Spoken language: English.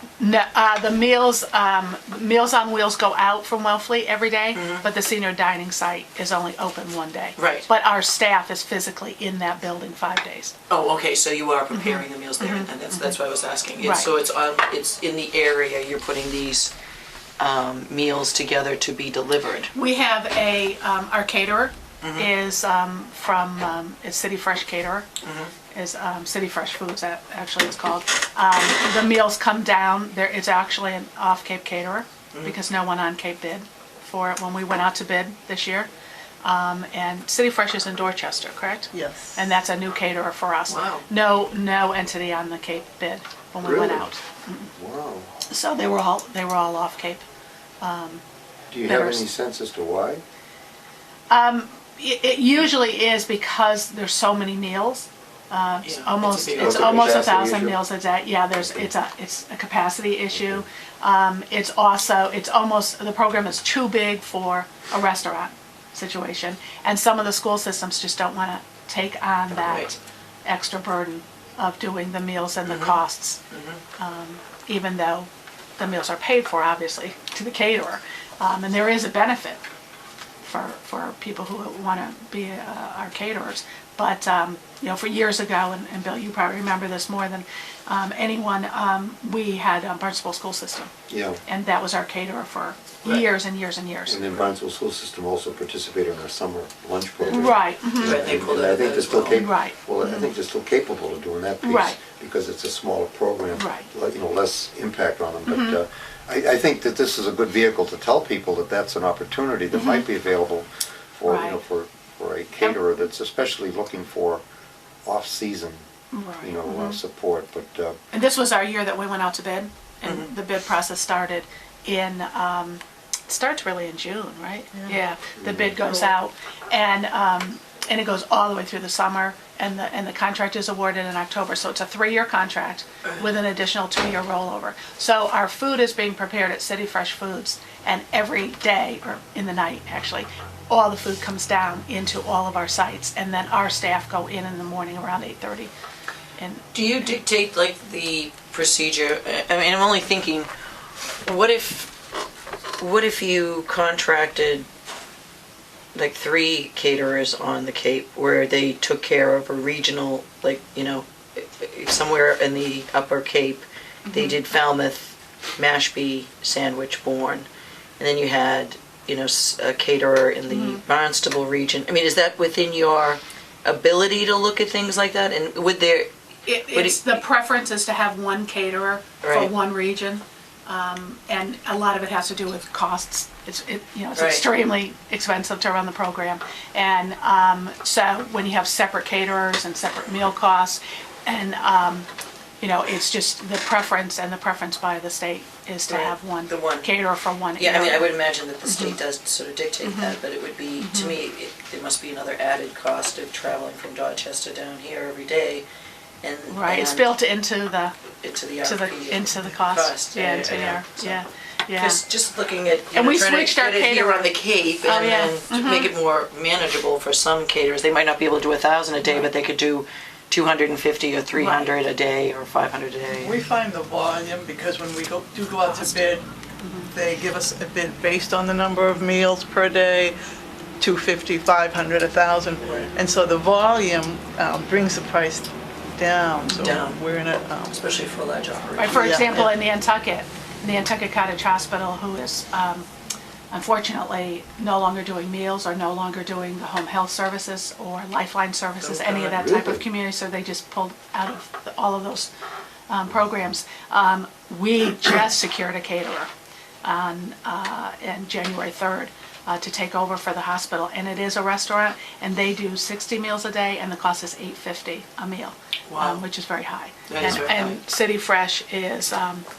No, uh, the meals, um, Meals on Wheels go out from Wellfleet every day, but the senior dining site is only open one day. Mm-hmm. Right. But our staff is physically in that building five days. Oh, okay, so you are preparing the meals there, and that's, that's why I was asking. It's- Mm-hmm. Right. So it's on, it's in the area, you're putting these um, meals together to be delivered. We have a, um, our caterer is, um, from, um, is City Fresh Caterer. Is, um, City Fresh Foods, that actually it's called. Um, the meals come down, there is actually an off-Cape caterer, because no one on Cape bid for it when we went out to bid this year. Um, and City Fresh is in Dorchester, correct? Yes. And that's a new caterer for us. Wow. No, no entity on the Cape bid when we went Really? out. Wow. So they were all, they were all off Cape. Do you have Better s- any sense as to why? It, it usually is because there's so many meals. Uh, it's Yeah, it's a almost, big- it's It's a almost a capacity thousand issue. meals a day. Yeah, there's, it's a, it's a capacity issue. Um, it's also, it's almost, the program is too big for a restaurant situation. And some of the school systems just don't want to take on that Right. extra burden of doing the meals and the Mm-hmm. costs. Um, Even though the meals are paid for, obviously, to the caterer. Um, And there is a benefit for, for people who want to be uh, our caterers. But, um, you know, for years ago, and, and Bill, you probably remember this more than um, anyone, um, we had um, Barnstable School System, Yeah. and that was our caterer for Right. years and years and years. And then Barnstable School System also participated in our summer lunch program. Right, mhm, And- Right, they pulled and I out think that they're as still well. capable. Right. Well, I think they're still capable of doing that piece. Right. Because it's a smaller program. Right. Mm-hmm. like, You know, less impact on them. But uh, I, I think that this is a good vehicle to tell people that that's an opportunity that might be available for, you know, Mm-hmm. Right. for, for a caterer that's especially looking for off-season, Right, mm-hmm. you know, uh, support. But uh, And this was our year that we went out to bid, and the bid process started in, um, it starts really in June, right? Yeah. the bid goes out, and um, and it goes all the way through the summer, and the and the contract is awarded in October. So it's a three-year contract with an additional two-year rollover. So our food is being prepared at City Fresh Foods, and every day or in the night actually. All the food comes down into all of our sites, and then our staff go in in the morning around 8:30, and Do you dictate like the procedure? I I mean, I'm only thinking, what if, what if you contracted like three caterers on the Cape where they took care of a regional, like, you know, i- i- somewhere in the Upper Cape, they did Falmouth, Mashpee, Sandwich, Bourne, and then you had, you know, s- a caterer in the Barnstable region. I mean, is that within your ability to look at things like that? And would there, It, Would it's, it- the preference is to have one caterer for Right. one region. Um, and a lot of it has to do with costs. It's, it, you know, it's Right. extremely expensive to run the program. And, um, so when you have separate caterers and separate meal costs and, um, you know, it's just the preference and the preference by the state is to Right. have one The one. caterer for one Yeah, I mean, I area. would imagine that the Mm-hmm. state does sort of dictate that, but it would be, to me, it- there must be another added cost of traveling from Dorchester down here every day and. Right, it's and built into the, Into the to RFP. the, into the cost. Yeah, into yeah. your, yeah, yeah. Because just looking at, you And know, we trying to switched our Oh, get it here on the Cape and yeah. Mm-hmm. then to make it more manageable for some caterers. They might not be able to do a thousand a day, but they could do two hundred and fifty or three hundred a day or five hundred a We day. find the volume, because when we go, do go out to bid, they give us a bid based on the number of meals per day, 250, 500, 1,000. And so the volume um, brings the price down. So Down. We're in a, um, Especially for large Right, operations. for Yeah, example, yeah. in Nantucket, Nantucket Cottage Hospital, who is um, unfortunately no longer doing meals or no longer doing the home health services or lifeline services, any of that type of Really? community, so they just pulled out of the- all of those um, programs. Um, We just secured a caterer on, uh, in January 3rd uh, to take over for the hospital, and it is a restaurant, and they do 60 meals a day, and the cost is 850 a meal, um, Wow. which is very high. That is And- very high. And City Fresh is, um,